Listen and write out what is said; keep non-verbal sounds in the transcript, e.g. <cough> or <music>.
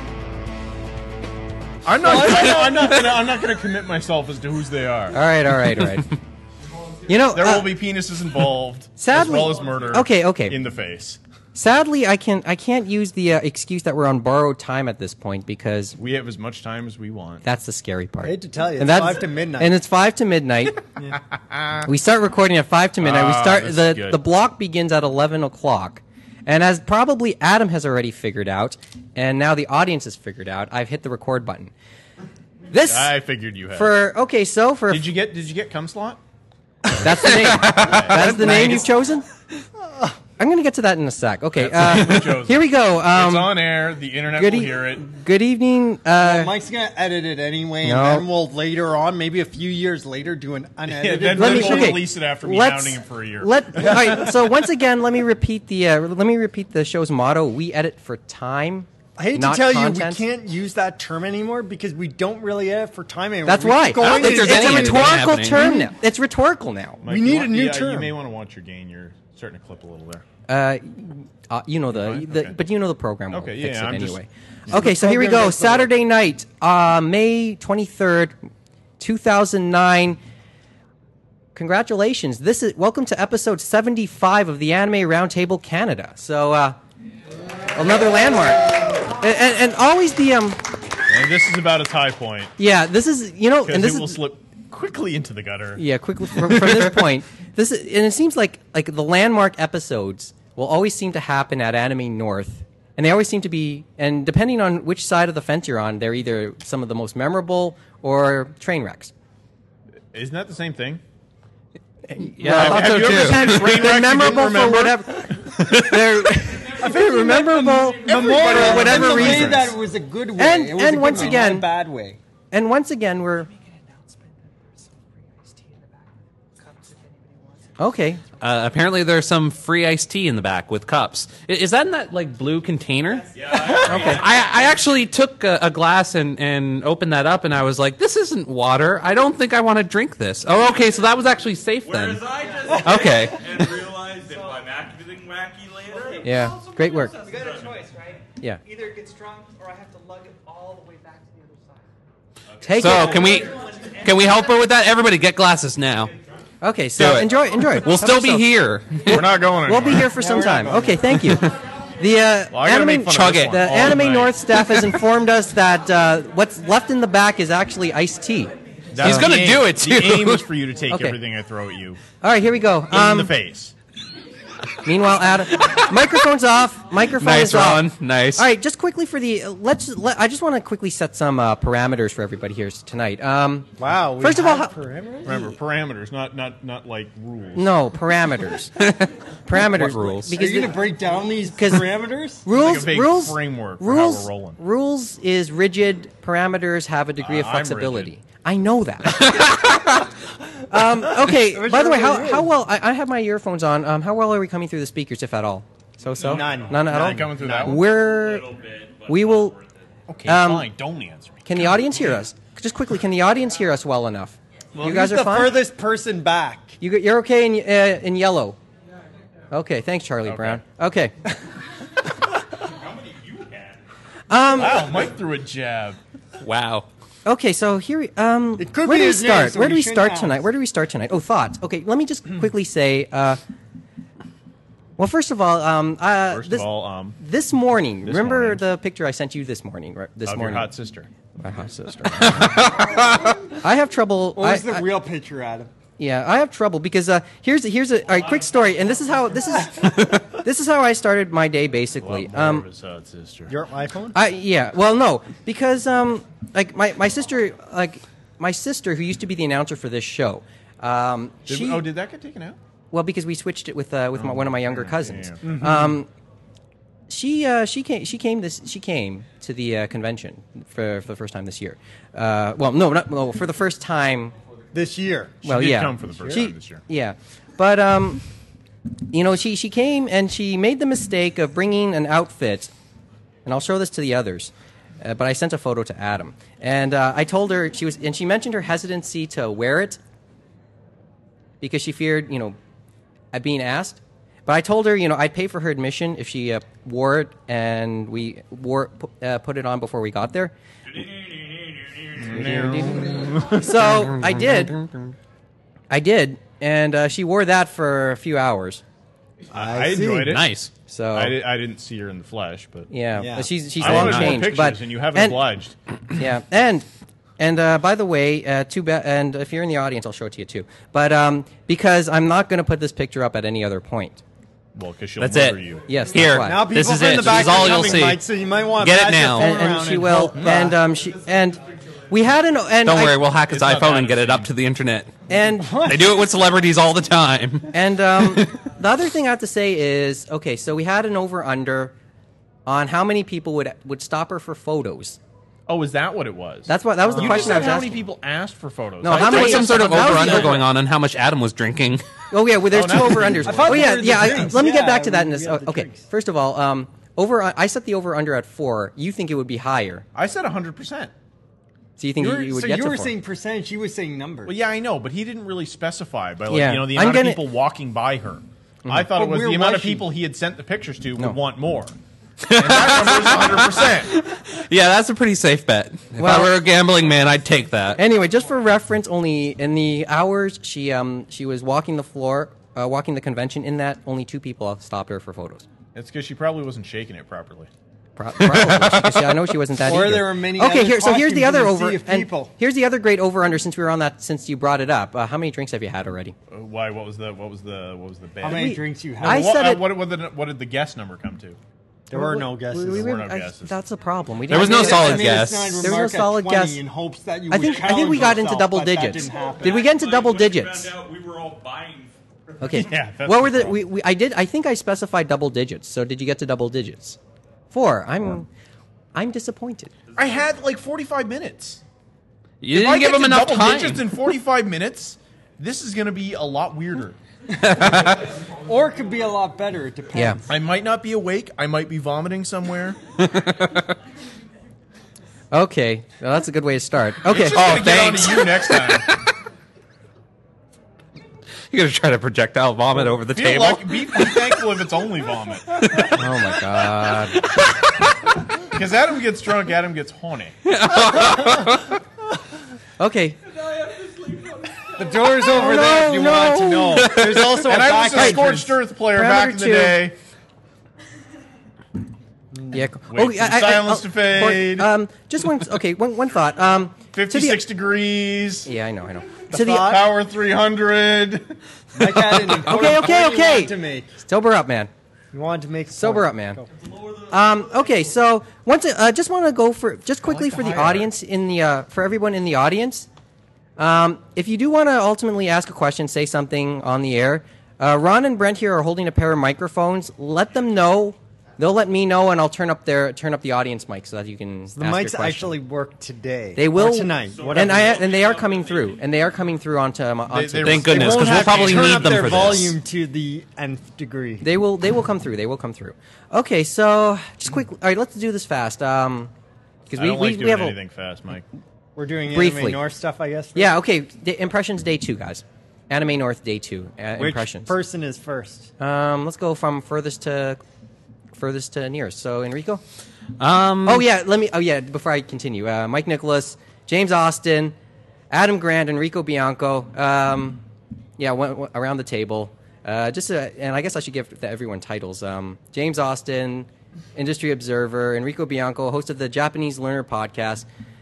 I'm not. I'm not gonna. I'm not gonna commit myself as to whose they All are. right, all right, all <laughs> right. You know, There uh, will be penises involved, as Sadly- well as murder. Okay, okay. In the face, sadly, I can I can't use the uh, excuse that we're on borrowed time at this point because we have as much time as we want. that's the scary part. I hate to tell you, and it's that's five to midnight. And it's five to <laughs> midnight. Uh, We start recording at five to midnight. we Ah, start this the is good. the block begins at eleven o'clock, and as probably Adam has already figured out, and now the audience has figured out, I've hit the record button. This I figured you had. for okay, so for did you get? Did you get cum slot? that's the name. that's the name you've chosen. I'm gonna get to that in a sec. Okay, uh, chosen. here we go. it's Um, on air. The internet good, will e- hear it. good evening. Uh, Mike's gonna edit it anyway, No. and then we'll later on, maybe a few years later, do <laughs> an unedited. then- let me We'll okay. release it after me Let's- hounding him for a year. <laughs> Let, all right, so once again, let me repeat the uh, let me repeat the show's motto: We edit for time. <laughs> I hate not to tell you, we content. can't use that term anymore because we don't really edit for time anymore. That's We're right. going It's, to- there's it's a any editing rhetorical happening. term now. It's rhetorical now. Mike, We you need want- a new yeah, You term. may want to watch your gain. You're starting to clip a little there. Uh, uh, you know the, fine? the Okay. but you know the program will Okay, fix yeah, it I'm just- anyway. okay, so here we program go. does the work. Saturday night, uh, May twenty third, two thousand nine. Congratulations! This is welcome to episode seventy five of the Anime Roundtable Canada. So uh, another landmark, and, and, and always the um And this is about its high point yeah. This is you know, and because this it will is slip quickly into the gutter. <laughs> Yeah, quickly from, from this point, this is, and it seems like like the landmark episodes will always seem to happen at Anime North, and they always seem to be, and depending on which side of the fence you're on, they're either some of the most memorable or train wrecks. <laughs> Isn't that the same thing? Yeah, I thought so too. Depends, <laughs> they're Train wrecks you didn't memorable for remember? whatever. they're <laughs> <laughs> they're memorable, Memorial for whatever in the way reason. that it was a good way. And- it was and a good once way, again- not a bad way. And once again, we're. Okay. Uh, apparently, there's some free iced tea in the back with cups. I- Is that in that like blue container? <laughs> Okay. I, I actually took a, a glass and, and opened that up, and I was like, "This isn't water. I don't think I want to drink this." Oh, okay, so that was actually safe then. Whereas I just Okay. did and realized if I'm acting wacky later, Yeah. Great work. We got a choice, right? Yeah. Either it gets drunk or I have to lug it all the way back to the other side. Take So it. can we can we help her with that? Everybody, get glasses now. Okay. So Do it. enjoy. Enjoy. We'll still be Episode. here. We're not <laughs> going. We'll be anywhere. here <laughs> for some time. Okay, thank you. The uh, Well, I gotta anime, make fun of chug this it. one the all anime night. North staff has informed us that uh, what's left in the back is actually iced tea. That's He's the gonna aim. do it, too. The aim is for you to take <laughs> Okay. everything I throw at you All right, here we go. in the Um, face. meanwhile, Adam, microphone's off. Microphone nice, is off. Ron. Nice. All right, just quickly for the uh, let's. Let, I just want to quickly set some uh, parameters for everybody here s- tonight. Um, Wow. First of all, how- Remember parameters, not not not like rules. no <laughs> <laughs> parameters. parameters What rules? Are Because you the- going to break down <laughs> these 'Cause- parameters? rules Like a big rules framework for how rules we're rolling. rules is rigid parameters have a degree of Uh, I'm rigid. flexibility i know that <laughs> um, okay by the way how, how well I, I have my earphones on um, how well are we coming through the speakers if at all so so None. none at Not all coming through that one. we're a little bit, but we not will worth it. Okay, um, fine. Don't answer me. can the audience hear us just quickly can the audience hear us well enough you guys Who's are the fine furthest person back? you, g- you're okay in, uh, in yellow okay thanks charlie brown okay <laughs> How many you had? Um, Wow, Mike threw a jab. Wow. Okay, so here um, It could where be do we his name, start? so where we do we shouldn't start ask. tonight? Where do we start tonight? Oh, thoughts. Okay, let me <clears throat> just quickly say. Uh, well, first of all, um, uh, First this, of all, um, this morning. this remember morning. the picture I sent you this morning? Right, this of your morning, <laughs> hot sister. my hot sister. I have trouble. What I- was the I- real picture, Adam? yeah, I have trouble because uh, here's a, here's a all right, quick story, and this is <laughs> how this is this is how I started my day basically. Um, <laughs> hot sister. Your iPhone? I yeah. Well, no, because um, like my, my sister like my sister who used to be the announcer for this show. Um, Did, she, oh, did that get taken out? well, because we switched it with uh, with Oh, my, one of my younger cousins. yeah. Mm-hmm. Um, she uh, she came she came this she came to the uh, convention for, for the first time this year. Uh, well, no, not well, for the first time This year. well, did yeah. come for the first time this year. Yeah, but um, you know, she she came and she made the mistake of bringing an outfit, and I'll show this to the others. Uh, but I sent a photo to Adam, and uh, I told her she was, and she mentioned her hesitancy to wear it because she feared, you know, uh, being asked. But I told her, you know, I'd pay for her admission if she uh, wore it, and we wore it, pu- uh, put it on before we got there. so I did, I did, and uh, she wore that for a few hours. I enjoyed it. Nice. So I, di- I didn't see her in the flesh, but Yeah, Yeah. but she's she's I long wanted more changed. pictures, but and you haven't obliged. Yeah, and and uh, by the way, uh, too bad. And if you're in the audience, I'll show it to you too. But um, because I'm not going to put this picture up at any other point. Well, because she'll That's murder it. you. Yes, that's Here. why. Now people This is from it. the This back is all are you'll coming, see. Mike, so you might want Get it to pass your now. phone and, and around she will. help. And um, she and we had an and Don't I- worry, we'll hack his It's not iPhone that and get it up to the internet. <laughs> and They do it with celebrities all the time. And <laughs> um, the other thing I have to say is, okay, so we had an over under on how many people would would stop her for photos. Oh, is that what it was? That's what that was the you just question I said was how asking. many people asked for photos? No, I how There many- was some sort of That was over the under other- going on on how much Adam was drinking. Oh yeah, well, there's Oh, two no. over unders. I thought oh they yeah, were the yeah. I- drinks. let me get Yeah, back to that we in this. got the okay, drinks. first of all, um, over. I set the over under at four. You think it would be higher? I said 100%. So you think You you, were- you would so get you to were four? saying percentage, she was saying numbers. Well, yeah, I know, but he didn't really specify by like Yeah. you know the I'm amount gonna- Mm-hmm. of people walking by her. I thought But it was where the amount was of she? people he had sent the pictures to No. would want more. and that number is 100%. <laughs> yeah, that's a pretty safe bet. If Well- I were a gambling man, I'd take that. Uh, Anyway, just for reference, only in the hours she um she was walking the floor, uh, walking the convention. In that, only two people stopped her for photos. It's because she probably wasn't shaking it properly. <laughs> Pro- Probably. <laughs> she, I know she wasn't that. Or eager. there were many Okay, other here. So here's the costumes other in the over. sea of and people. here's the other great over under. Since we were on that, since you brought it up, uh, how many drinks have you had already? Uh, Why? What was the? What was the? What was the bet? How many we- drinks you I had? What, said uh, it- what, what, did, what did the guess number come to? There were no guesses. We- we- There were no I- guesses. that's a problem. We There was didn't- I no made a- solid I made a guess. snide There was no remark at solid 20 guess. In hopes that you I would think I think challenge we got into yourself, double but that digits. didn't happen. Did we get into Like, double when she digits? Found out we were all buying. for it. <laughs> Okay. Yeah, that's what the were the problem. we, we? I did. I think I specified double digits. So did you get to double digits? Four. I'm. I'm disappointed. I had like 45 minutes. You I didn't give get him to enough double time. digits in 45 minutes. This is going to be a lot weirder. <laughs> Or it could be a lot better. It depends. I might not be awake. I might be vomiting <laughs> somewhere. Okay. Well, that's a good way to start. Okay. It's just Oh, gonna get thanks. onto you next time. You're going to try to projectile vomit over <laughs> the Feel table. <laughs> lucky, be, be thankful if it's only vomit. Oh my god. Because Adam gets drunk, Adam gets <laughs> horny. Okay. The door's over No, there if you no. want to know. There's also a And I was a back scorched earth Parameter player back in the two. day. Yeah. oh, Wait for the silence to fade. Um. Just one. Okay. One. One thought. Um. to the- 56 degrees. yeah, I know. I know. to the thought- Power 300. Mike had an important Okay, okay, point he okay. wanted to make. sober up, man. You wanted to make a Sober point. up, man. Go. Um, okay, so once uh, just want to go for just quickly for the higher. audience in the uh, for everyone in the audience. Um, if you do want to ultimately ask a question, say something on the air. Uh, Ron and Brent here are holding a pair of microphones. Let them know. They'll let me know, and I'll turn up their turn up the audience mic so that you can. The ask your mics question. actually work today. They will Or tonight. and whatever. I and they are coming through, and they are coming through onto my- onto. they- Thank They goodness, won't because we'll have to probably turn need up them their for volume this. to the nth degree. They will. They will come through. They will come through. Okay, so just quick. All right, let's do this fast. Um, because I we, don't we, like we doing have a, anything fast, Mike. We're doing Briefly. anime North stuff, I guess. Yeah. Okay. D- impressions day two, guys. Anime North day two. Uh, Which impressions. person is first? um, let's go from furthest to furthest to nearest. So Enrico. Um, Oh yeah. Let me. Oh yeah. Before I continue, uh, Mike Nicholas, James Austin, Adam Grant, Enrico Bianco. Um, yeah. Went, went around the table. Uh, just uh and I guess I should give th- everyone titles. Um, James Austin, Industry Observer, Enrico Bianco, host of the Japanese Learner podcast,